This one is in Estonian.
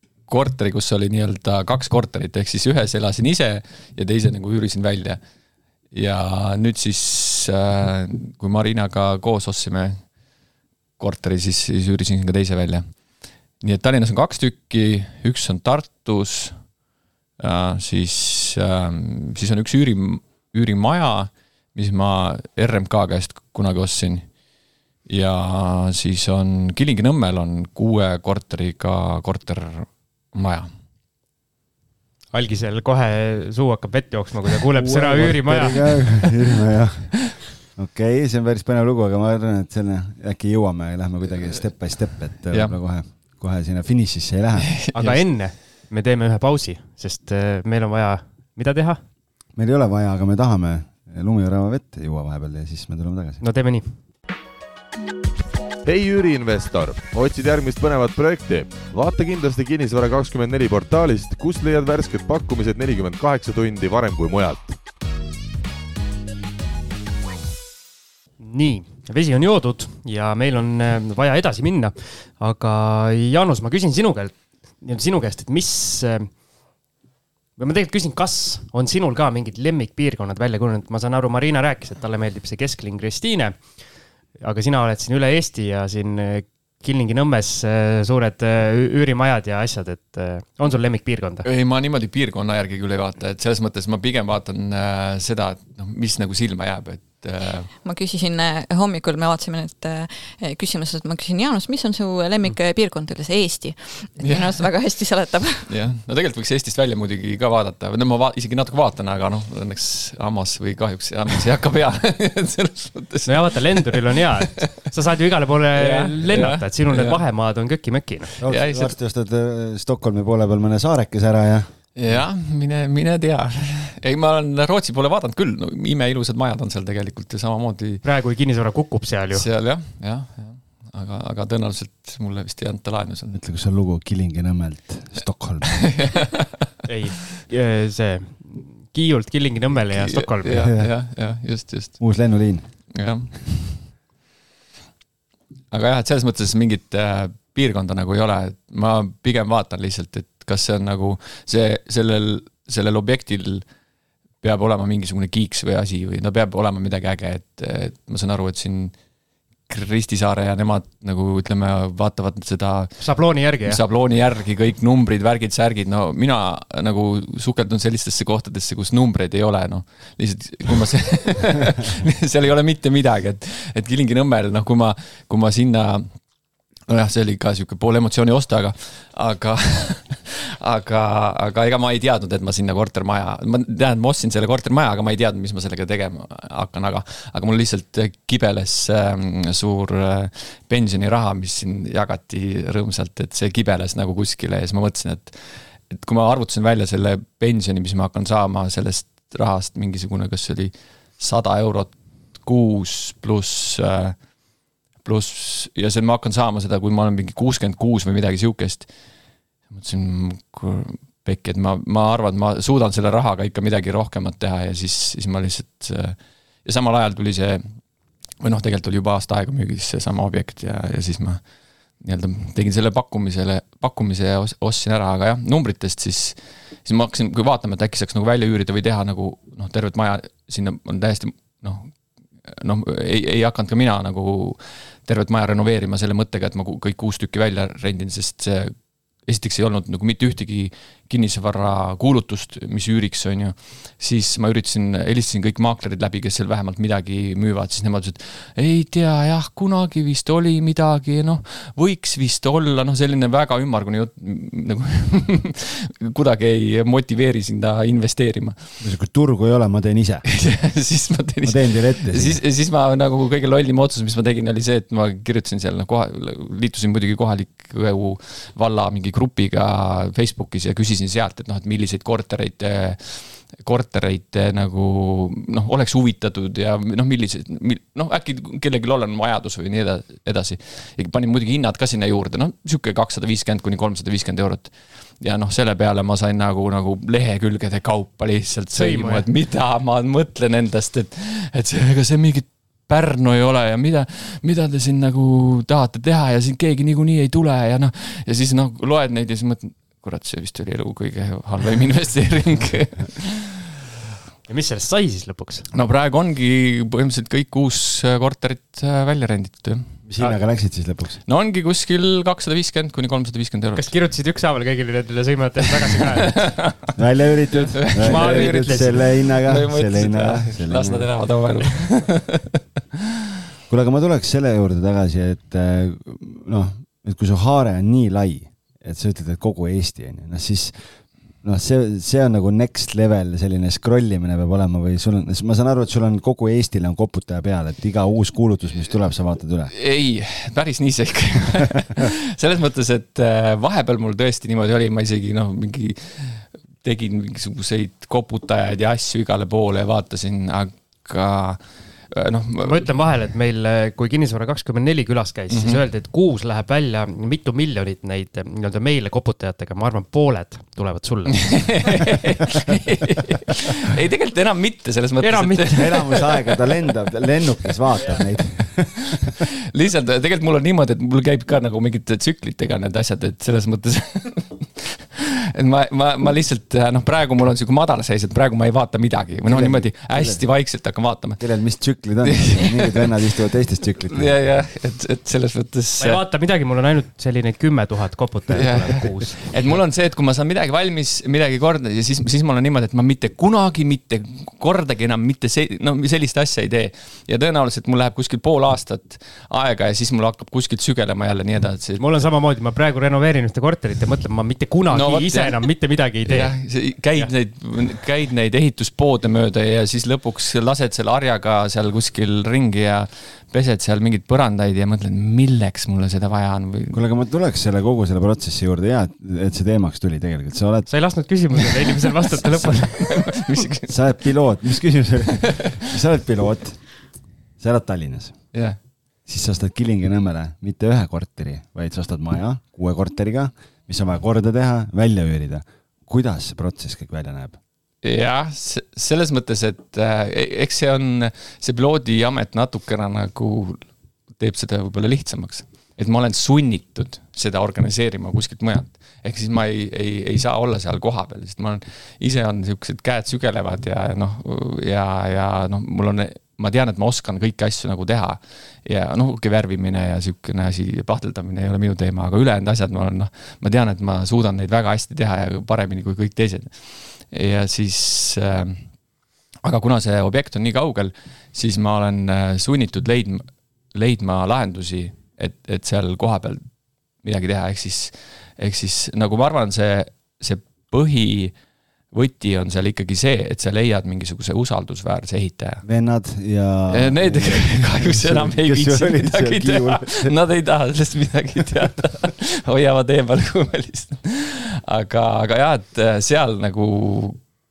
korteri, kus oli nii-öelda kaks korterit, ehk siis ühes elasin ise ja teise nagu üürisin välja. ja nüüd siis, äh, kui Marinaga koos ostsime korteri, siis, siis üürisin ka teise välja. nii et Tallinnas on kaks tükki, üks on Tartus, äh, siis, ähm, siis on üks üüri, üürimaja, mis ma RMK käest kunagi ostsin ja siis on Kilingi-Nõmmel on kuue korteriga kortermaja. algisel kohe suu hakkab vett jooksma, kui ta kuuleb sõna üürimaja. üürimaja. okei okay,, see on päris põnev lugu, aga ma arvan, et selle äkki jõuame ja lähme kuidagi step by step, et võib-olla kohe, kohe sinna finišisse ei lähe. aga enne me teeme ühe pausi, sest äh, meil on vaja, mida teha? meil ei ole vaja, aga me tahame lumiorava vett juua vahepeal ja siis me tuleme tagasi. no teeme nii hei üüriinvestor, otsid järgmist põnevat projekti? vaata kindlasti Kinnisvara kakskümmend neli portaalist, kust leiad värsked pakkumised nelikümmend kaheksa tundi varem kui mujalt. nii, vesi on joodud ja meil on äh, vaja edasi minna. aga Jaanus, ma küsin sinu käest, nii-öelda sinu käest, et mis äh, või ma tegelikult küsin, kas on sinul ka mingid lemmikpiirkonnad välja kujunenud, ma saan aru, Marina rääkis, et talle meeldib see keskling Kristiine. aga sina oled siin üle Eesti ja siin Killingi-Nõmmes suured üürimajad ja asjad, et on sul lemmikpiirkonda? ei, ma niimoodi piirkonna järgi küll ei vaata, et selles mõttes ma pigem vaatan seda, et noh, mis nagu silma jääb, et ma küsisin hommikul, me vaatasime need küsimused, ma küsisin, Jaanus, mis on su lemmikpiirkond üldse, Eesti? minu arust väga hästi seletab. jah, no tegelikult võiks Eestist välja muidugi ka vaadata, no ma va isegi natuke vaatan, aga noh, õnneks hammas või kahjuks hammas ei hakka peale selles mõttes. no ja vaata, lenduril on hea, et sa saad ju igale poole ja, lennata, et sinul ja. need vahemaad on köki-möki. varsti ostad Stockholmi poole peal mõne saarekese ära ja jah, mine, mine tea. ei, ma olen Rootsi poole vaadanud küll, no imeilusad majad on seal tegelikult ja samamoodi. praegu kinnisvara kukub seal ju. seal jah, jah, jah. aga, aga tõenäoliselt mulle vist ei anta laenu seal. ütle, kus on lugu Kilingi-Nõmmelt Stockholm ei, see Kiiult Kilingi-Nõmmele ja Stockholmi. jah, jah, jah, just, just. uus lennuliin. jah. aga jah, et selles mõttes mingit äh, piirkonda nagu ei ole, et ma pigem vaatan lihtsalt, et kas see on nagu see, sellel, sellel objektil peab olema mingisugune kiiks või asi või no peab olema midagi äge, et, et ma saan aru, et siin Kristi Saare ja nemad nagu ütleme, vaatavad seda. šablooni järgi, jah? šablooni järgi kõik numbrid, värgid, särgid, no mina nagu sukeldun sellistesse kohtadesse, kus numbreid ei ole, noh. lihtsalt, kui ma see seal ei ole mitte midagi, et, et Kilingi-Nõmmel, noh, kui ma, kui ma sinna nojah, see oli ka sihuke pool emotsiooni osta, aga, aga aga, aga ega ma ei teadnud, et ma sinna kortermaja, ma tean, ma ostsin selle kortermaja, aga ma ei teadnud, mis ma sellega tegema hakkan, aga, aga mul lihtsalt kibeles äh, suur äh, pensioniraha, mis siin jagati rõõmsalt, et see kibeles nagu kuskile ja siis ma mõtlesin, et, et kui ma arvutasin välja selle pensioni, mis ma hakkan saama sellest rahast, mingisugune, kas see oli sada eurot kuus pluss äh, pluss ja see, ma hakkan saama seda, kui ma olen mingi kuuskümmend kuus või midagi sihukest. mõtlesin, pekki, et ma, ma arvan, et ma suudan selle rahaga ikka midagi rohkemat teha ja siis, siis ma lihtsalt. ja samal ajal tuli see, või noh, tegelikult oli juba aasta aega müügis seesama objekt ja, ja siis ma nii-öelda tegin selle pakkumisele, pakkumise ja ostsin ära, aga jah, numbritest siis, siis ma hakkasin, kui vaatama, et äkki saaks nagu välja üürida või teha nagu noh, tervet maja sinna on täiesti noh, noh, ei, ei hakanud ka mina nagu tervet maja renoveerima selle mõttega, et ma kõik kuus tükki välja rendin, sest see esiteks ei olnud nagu mitte ühtegi kinnisvarakuulutust, mis üüriks, on ju. siis ma üritasin, helistasin kõik maaklerid läbi, kes seal vähemalt midagi müüvad, siis nemad ütlesid, ei tea jah, kunagi vist oli midagi, noh, võiks vist olla, noh, selline väga ümmargune jutt nagu kuidagi ei motiveeri sinna investeerima. niisugust turgu ei ole, ma teen ise siis ma teen ise. ma teen teile ette. siis, siis ma nagu kõige lollim otsus, mis ma tegin, oli see, et ma kirjutasin seal, noh, koha, liitusin muidugi kohaliku valla mingi mingi grupiga Facebookis ja küsisin sealt, et noh, et milliseid kortereid kortereid nagu noh, oleks huvitatud ja noh, millised, noh äkki kellelgi on vajadus või nii edasi. ja panin muidugi hinnad ka sinna juurde, noh sihuke kakssada viiskümmend kuni kolmsada viiskümmend eurot. ja noh, selle peale ma sain nagu, nagu lehekülgede kaupa lihtsalt sõimu, et mida ma mõtlen endast, et, et see, ega see mingit Pärnu ei ole ja mida, mida te siin nagu tahate teha ja siin keegi niikuinii ei tule ja noh. ja siis noh, loed neid ja siis mõtled, kurat, see vist oli elu kõige halvem investeering ja mis sellest sai siis lõpuks? no praegu ongi põhimõtteliselt kõik kuus korterit äh, välja renditud, jah. Mis hinnaga läksid siis lõpuks? no ongi kuskil kakssada viiskümmend kuni kolmsada viiskümmend eurot. kas kirjutasid ükshaaval kõigile nendele sõimajatele tagasi ka välja üüritud, välja üüritud selle hinnaga, selle hinnaga. las nad elavad oma elu kuule, aga ma tuleks selle juurde tagasi, et äh, noh, et kui su haare on nii lai et sa ütled, et kogu Eesti on ju, noh siis noh, see, see on nagu next level selline scroll imine peab olema või sul on, ma saan aru, et sul on kogu Eestile on koputaja peal, et iga uus kuulutus, mis tuleb, sa vaatad üle? ei, päris nii see ikka selles mõttes, et äh, vahepeal mul tõesti niimoodi oli, ma isegi noh, mingi tegin mingisuguseid koputajaid ja asju igale poole ja vaatasin, aga noh. ma ütlen vahele, et meil, äh, kui Kinnisvara kakskümmend neli külas käis mm, -hmm. siis mhm. öeldi, et kuus läheb välja mitu miljonit neid äh, nii-öelda meile koputajatega, ma arvan, pooled tulevad sulle ei, tegelikult enam mitte, selles mõttes. enam mitte et... enamus aega ta lendab lennukis, vaatab neid lihtsalt tegelikult mul on niimoodi, et mul käib ka nagu mingite tsüklitega need asjad, et selles mõttes et ma, ma, ma lihtsalt noh, praegu mul on sihuke madalseis, et praegu ma ei vaata midagi või noh, niimoodi hästi vaikselt hakkan vaatama. kellel mis tsüklid on mingid vennad istuvad teistes tsüklites. ja, ja et, et selles mõttes. ma ei vaata midagi, mul on ainult selline kümme tuhat koputajat kuus. et mul on see, et kui ma saan midagi valmis, midagi korda ja siis, siis mul on niimoodi, et ma mitte kunagi mitte kordagi enam mitte see, no sellist asja ei tee. ja tõenäoliselt mul läheb kuskil pool aastat aega ja siis mul hakkab kuskilt sügelema jälle nii edasi. mul on samamoodi, ma praegu renoveerin ühte korterit ja mõtlen, ma mitte kunagi no, ise enam mitte midagi ei tee. käid ja. neid, käid neid ehituspoode mööda ja siis lõpuks lased selle harjaga seal kuskil ringi ja pesed seal mingeid põrandaid ja mõtled, milleks mulle seda vaja on või. kuule, aga ma tuleks selle kogu selle protsessi juurde ja et see teemaks tuli tegelikult, sa oled. sa ei lasknud küsimusele inimesel vastata lõpuni sa oled piloot, mis küsimus oli? sa oled piloot, sa elad Tallinnas yeah.. siis sa ostad Kilingi-Nõmmele mitte ühe korteri, vaid sa ostad maja kuue korteriga mis on vaja korda teha, välja üürida. kuidas see protsess kõik välja näeb? jah, selles mõttes, et äh, eks see on, see piloodiamet natukene nagu teeb seda võib-olla lihtsamaks. et ma olen sunnitud seda organiseerima kuskilt mujalt. ehk siis ma ei, ei, ei saa olla seal kohapeal, sest ma olen, ise on siuksed käed sügelevad ja noh, ja, ja noh, mul on ma tean, et ma oskan kõiki asju nagu teha. ja noh, värvimine ja sihukene asi, pahteldamine ei ole minu teema, aga ülejäänud asjad ma olen noh, ma tean, et ma suudan neid väga hästi teha ja paremini kui kõik teised. ja siis äh,, aga kuna see objekt on nii kaugel, siis ma olen äh, sunnitud leidma, leidma lahendusi, et, et seal kohapeal midagi teha, ehk siis, ehk siis nagu ma arvan, see, see põhi võti on seal ikkagi see, et sa leiad mingisuguse usaldusväärse ehitaja. vennad ja. Need kahjuks enam ei viitsi midagi teha, nad ei taha sellest midagi teada hoiavad eemal kummelist. aga, aga jah, et äh, seal nagu